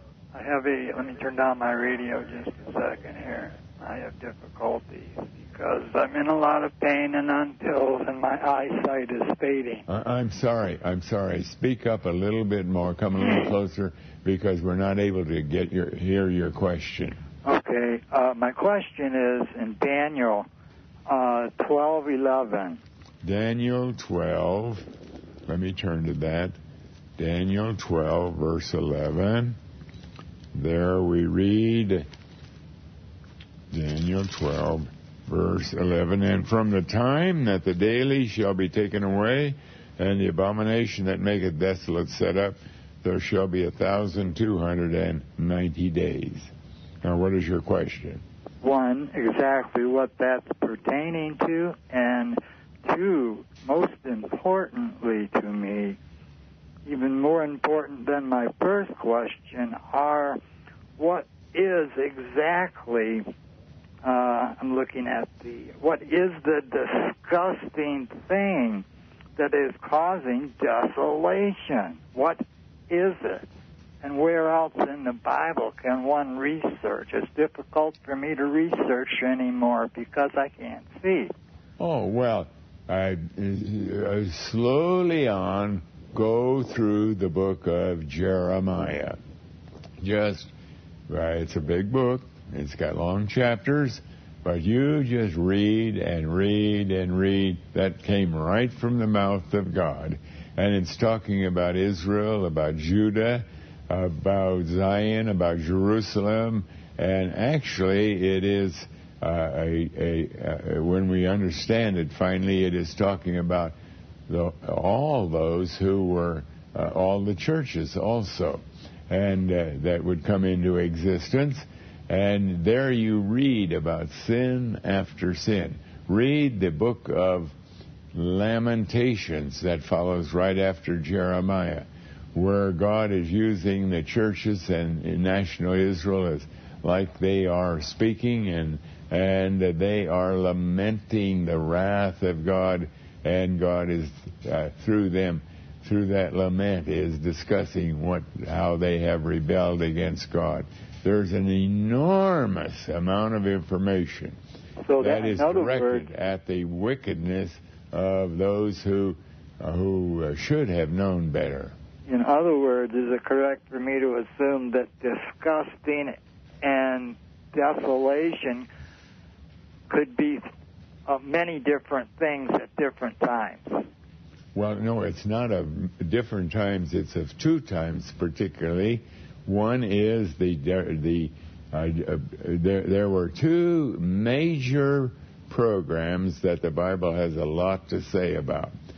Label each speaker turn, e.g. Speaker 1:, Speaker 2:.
Speaker 1: I have a. Let me turn down my radio just a second here. I have difficulties because I'm in a lot of pain and on pills, and my eyesight is fading.
Speaker 2: I- I'm sorry. I'm sorry. Speak up a little bit more. Come a little closer because we're not able to get your hear your question.
Speaker 1: Okay. Uh, my question is in Daniel uh, 12:11.
Speaker 2: Daniel 12. Let me turn to that. Daniel 12, verse 11. There we read Daniel 12, verse 11. And from the time that the daily shall be taken away, and the abomination that maketh desolate set up, there shall be a thousand two hundred and ninety days. Now, what is your question?
Speaker 1: One, exactly what that's pertaining to, and two, most importantly to me, even more important than my first question, are what is exactly, uh, I'm looking at the, what is the disgusting thing that is causing desolation? What is it? And where else in the Bible can one research? It's difficult for me to research anymore because I can't see.
Speaker 2: Oh, well, I, uh, slowly on go through the book of Jeremiah. Just, right, it's a big book. It's got long chapters, but you just read and read and read. That came right from the mouth of God. And it's talking about Israel, about Judah, about Zion, about Jerusalem, and actually it is uh, a, a, uh, when we understand it finally, it is talking about the, all those who were uh, all the churches also, and uh, that would come into existence. And there you read about sin after sin. Read the book of Lamentations that follows right after Jeremiah where God is using the churches and national Israel as like they are speaking and and they are lamenting the wrath of God and God is uh, through them through that lament is discussing what how they have rebelled against God. There's an enormous amount of information
Speaker 1: so
Speaker 2: that,
Speaker 1: that
Speaker 2: is
Speaker 1: directed
Speaker 2: words, at the wickedness of those who uh, who uh, should have known better.
Speaker 1: In other words, is it correct for me to assume that disgusting and desolation could be uh, many different things at different times?
Speaker 2: Well, no, it's not of different times. It's of two times particularly. One is the the uh, uh, there there were two major programs that the Bible has a lot to say about.